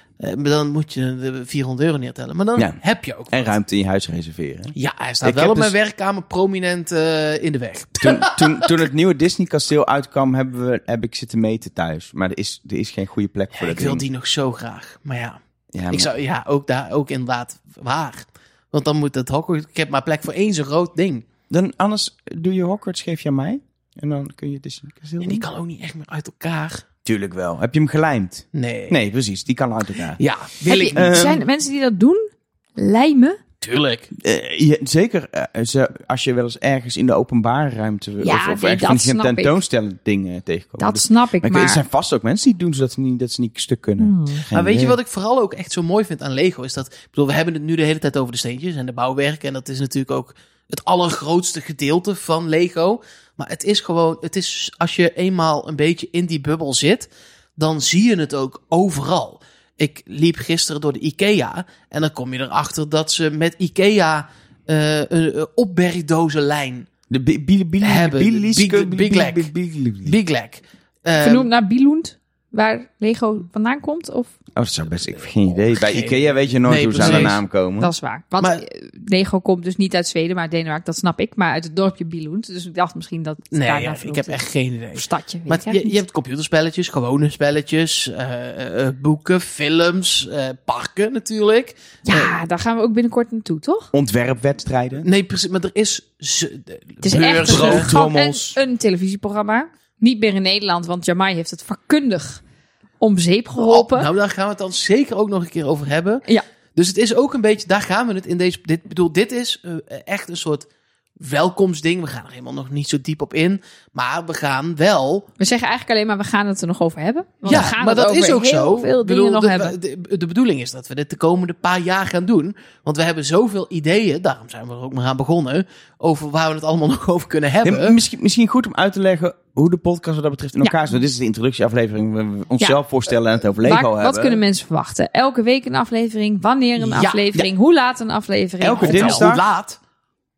eh, dan moet je de 400 euro neertellen. Maar dan Ja. heb je ook. En wat. ruimte in je huis reserveren. Ja, hij staat Ik wel op mijn dus- werkkamer prominent eh, in de weg. Toen, toen, toen het nieuwe Disney kasteel uitkwam, hebben we, heb ik zitten meten thuis. Maar er is, er is geen goede plek voor Ja, dat ik wil ding. die nog zo graag. Maar ja, Ja, ik zou, ja ook daar ook inderdaad waar. Want dan moet het Hogwarts... Ik heb maar plek voor één zo'n groot ding. Dan anders doe je Hogwarts, geef je aan mij. En dan kun je Disney kasteel En doen. die kan ook niet echt meer uit elkaar. Tuurlijk wel. Heb je hem gelijmd? Nee. Nee, precies. Die kan uit elkaar. Ja, wil Heb ik je- niet. Zijn er mensen die dat doen? Lijmen? Tuurlijk. Eh, je- zeker eh, ze- als je wel eens ergens in de openbare ruimte Ja, of, of nee, ergens dat van die snap ik. tentoonstellen dingen tegenkomen. Dat Dus- snap ik, maar maar... er zijn vast ook mensen die het doen zodat ze niet, dat ze niet stuk kunnen. Hmm. Maar weet je wat ik vooral ook echt zo mooi vind aan Lego? Is dat, ik bedoel, we hebben het nu de hele tijd over de steentjes en de bouwwerken. En dat is natuurlijk ook het allergrootste gedeelte van Lego. Maar het is gewoon, het is, als je eenmaal een beetje in die bubbel zit, dan zie je het ook overal. Ik liep gisteren door de IKEA en dan kom je erachter dat ze met IKEA eh, een, een opbergdozenlijn, De Hebben, Big- bi- Big bi- Leg. bi- bi- bi- Big Leg. Eh, Vernoemd naar Billund, waar Lego vandaan komt? Of? Oh, dat zou best. Ik heb geen idee. Bij Ikea weet je nooit Nee, hoe ze aan de precies. naam komen. Dat is waar. Want Maar- eh, Lego komt dus niet uit Zweden, maar uit Denemarken, dat snap ik. Maar uit het dorpje Billund. Dus ik dacht misschien dat het nee, daarna ja, ik vernoemd heb is. echt geen idee. Of stadje, weet Maar je, je hebt computerspelletjes, gewone spelletjes, eh, eh, boeken, films, eh, parken natuurlijk. Ja, daar gaan we ook binnenkort naartoe, toch? Ontwerpwedstrijden. Nee, precies, maar er is... Het is echt een televisieprogramma. Niet meer in Nederland, want Jamai heeft het vakkundig om zeep geholpen. Oh, nou, daar gaan we het dan zeker ook nog een keer over hebben. Ja. Dus het is ook een beetje, daar gaan we het in deze... Dit, bedoel, dit is eh, echt een soort welkomstding. We gaan er helemaal nog niet zo diep op in. Maar we gaan wel We zeggen eigenlijk alleen maar, we gaan het er nog over hebben. Want we gaan maar dat over is ook heel zo. veel dingen bedoel, nog de, hebben. De, de bedoeling is dat we dit de komende paar jaar gaan doen. Want we hebben zoveel ideeën, daarom zijn we er ook maar aan begonnen, over waar we het allemaal nog over kunnen hebben. misschien, misschien goed om uit te leggen hoe de podcast wat dat betreft in Ja. elkaar zit. Dit is de introductieaflevering. waar We onszelf voorstellen en het over Waar- Lego hebben. wat kunnen mensen verwachten? Elke week een aflevering? Wanneer een Ja, aflevering? Hoe laat een aflevering? Elke Wel, dinsdag. Hoe laat?